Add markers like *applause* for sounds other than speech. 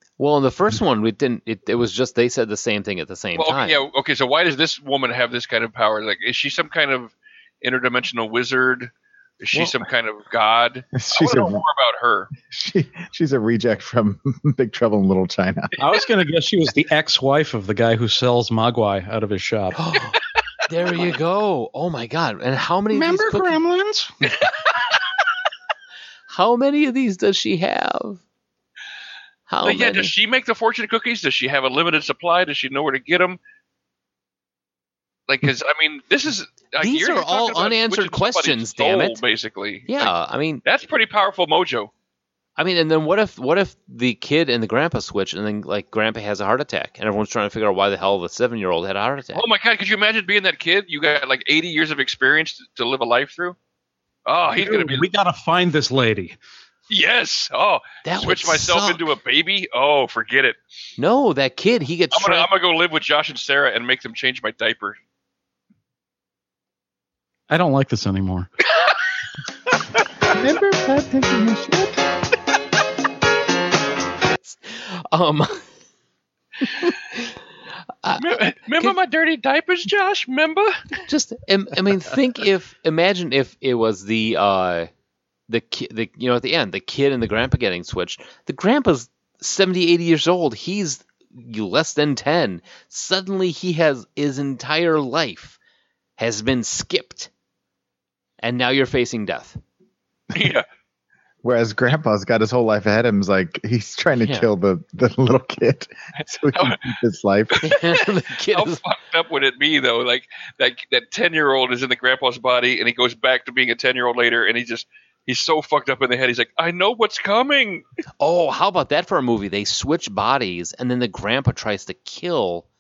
well, in the first one, we didn't. It, it was just they said the same thing at the same Well, time. okay, yeah, okay. So why does this woman have this kind of power? Like, is she some kind of interdimensional wizard? Is she Well- some kind of god? I *laughs* *laughs* She's want to a know more about her. *laughs* she, she's a reject from *laughs* Big Trouble in Little China. I was going to guess she was the ex wife of the guy who sells Mogwai out of his *gasps* shop. *gasps* there you go. Oh my god! And how many? Remember of these cookies, Gremlins? How many of these does she have? How But yeah, many? does she make the fortune cookies? Does she have a limited supply? Does she know where to get them? Like, because I mean, this is like, These you're are all talking about unanswered switching somebody's questions, damn soul, it. Basically, yeah, Like, I mean, that's pretty powerful mojo. I mean, and then what if what if the kid and the grandpa switch, and then like grandpa has a heart attack, and everyone's trying to figure out why the hell the seven year old had a heart attack? Oh my god, could you imagine being that kid? You got like 80 years of experience to, to live a life through. Oh, he's gonna be We got to find this lady. Yes. Oh, That switch would myself suck. into a baby. Oh, forget it. No, that kid, he gets I'm gonna, I'm trapped. gonna go live with Josh and Sarah and make them change my diaper. I don't like this anymore. Remember Pat taking a shit? Um, *laughs* *laughs* Remember, remember my dirty diapers, Josh? Remember? just im- I mean, think if imagine if it was the uh, the ki- the you know at the end the kid and the grandpa getting switched. The grandpa's 70, 80 years old. He's less than ten. Suddenly, he has his entire life has been skipped, and now you're facing death. *laughs* *laughs* Yeah. Whereas Grandpa's got his whole life ahead of him. He's like he's trying to Yeah. kill the, the little kid *laughs* so *laughs* he can keep his life. the kid *laughs* How is fucked up would it be though? Like that that ten year old is in the grandpa's body and he goes back to being a ten year old later and he just he's so fucked up in the head. He's like, I know what's coming. Oh, how about that for a movie? They switch bodies, and then the grandpa tries to kill.